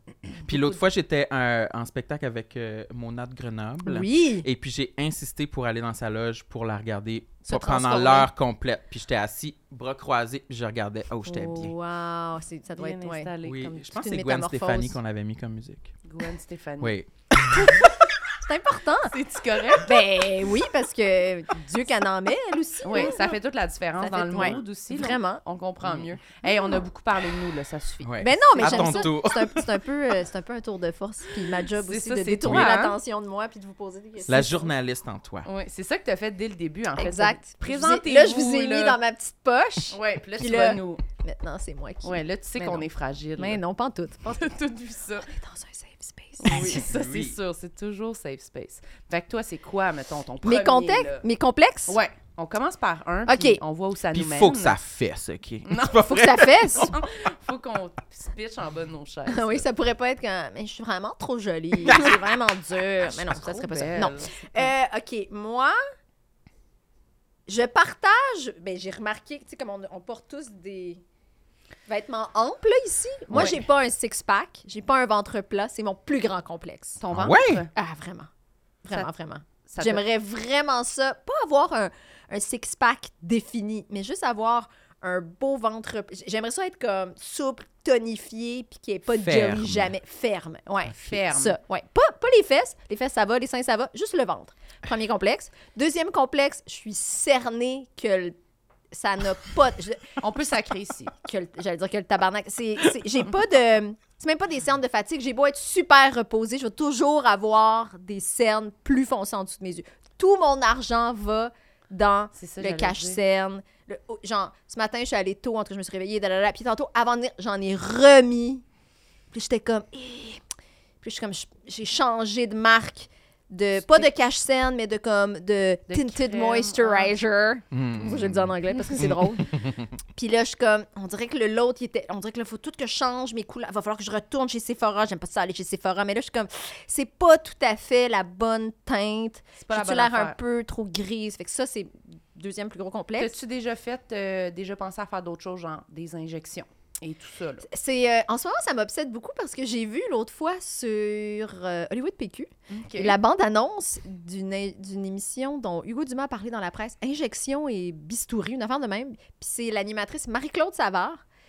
Puis l'autre fois, j'étais euh, en spectacle avec euh, Mona de Grenoble. Oui! Et puis j'ai insisté pour aller dans sa loge pour la regarder Se pas- pendant transformer. l'heure complète. Puis j'étais assis, bras croisés, puis je regardais. Oh, j'étais bien. Wow! c'est- Ça doit Bien être... ouais. installé, Oui, comme je pense que une c'est Gwen métamorphose. Stefani qu'on avait mis comme musique. Gwen Stéphanie. Oui. C'est important! C'est-tu correct? Ben oui, parce que Dieu qu'en en met, elle aussi. hein. Oui, ça fait toute la différence Ça dans fait- le ouais. monde aussi. là. Vraiment. On comprend mieux. Hey, on a beaucoup parlé de nous, là, ça suffit. Mm. Ouais. Mais Ben non, mais À j'aime ton ça. tour. C'est un, c'est un peu, euh, c'est un peu un tour de force. Puis ma job C'est aussi ça, de c'est détourner toi, hein? l'attention de moi puis de vous poser des questions. La journaliste en toi. Oui, c'est ça que tu as fait dès le début, en fait. Exact. Présentez-vous. Là, je vous ai mis dans ma petite poche. Oui, puis là, Puis tu là- vas nous. Maintenant, c'est moi qui... Ouais, là, tu sais Mais qu'on non. est fragile. Mais là. non, pas en tout. Pas en tout. T'as tout vu ça. On est dans un safe space. Oui, ça, c'est Oui. sûr. C'est toujours safe space. Fait que toi, c'est quoi, mettons, ton premier. Mes, contextes, là? mes complexes? Ouais. On commence par un, Ok. puis on voit où ça Puis nous mène. faut que ça fesse, OK? Non, C'est pas Faut vrai. que ça fesse. faut qu'on se pitche en bas de nos chaises. Ah oui, ça pourrait pas être quand. Mais je suis vraiment trop jolie. C'est vraiment dur. Mais non, ça serait pas ça. Non. Euh, OK, moi, je partage. Ben, j'ai remarqué, tu sais, comme on, on porte tous des vêtements amples là, ici. Moi, Ouais. j'ai pas un six-pack, j'ai pas un ventre plat. C'est mon plus grand complexe. Ton Ah ventre. ouais? Ah, vraiment. Vraiment, vraiment. ça te- Euh, J'aimerais vraiment ça. Pas avoir un, un six-pack défini, mais juste avoir un beau ventre. J'aimerais ça être comme souple, tonifié, puis qu'il n'y ait pas de Ferme. jelly jamais. Ferme. Ouais. Ferme. Ça, ouais. Pas, pas les fesses. Les fesses, ça va. Les seins, ça va. Juste le ventre. Premier complexe. Deuxième complexe, je suis cernée que le- ça n'a pas. je- On peut sacrer ici. que le- j'allais dire que le tabarnak. C'est, c'est- j'ai pas de. C'est même pas des cernes de fatigue. J'ai beau être super reposée, je vais toujours avoir des cernes plus foncées en dessous de mes yeux. Tout mon argent va dans C'est ça, le j'allais dire. cache-cerne. le- oh, genre, ce matin, je suis allée tôt, en tout cas, je me suis réveillée, dadada, puis tantôt, avant de venir, j'en ai remis. Puis j'étais comme. Eh. Puis je suis comme. je- J'ai changé de marque. De, pas de cache-cerne, mais de comme de, De tinted crème, Mm. moisturizer. Hmm. Moi, je le dis en anglais parce que c'est drôle. Puis là, je suis comme, on dirait que le l'autre, il était, on dirait que là, faut tout que je change mes couleurs. Va falloir que je retourne chez Sephora. J'aime pas ça aller chez Sephora, mais là, je suis comme, c'est pas tout à fait la bonne teinte. C'est pas la J'ai bonne l'air un affaire. peu trop grise. Fait que ça, c'est deuxième plus gros complexe. T'as-tu déjà fait, euh, déjà pensé à faire d'autres choses, genre des injections et tout ça, là? C'est euh, en ce moment, ça m'obsède beaucoup parce que j'ai vu l'autre fois sur euh, Hollywood PQ la bande-annonce d'une in- d'une émission dont Hugo Dumas a parlé dans la presse, Injection et Bistouri, une affaire de même. Puis c'est l'animatrice Marie-Claude Savard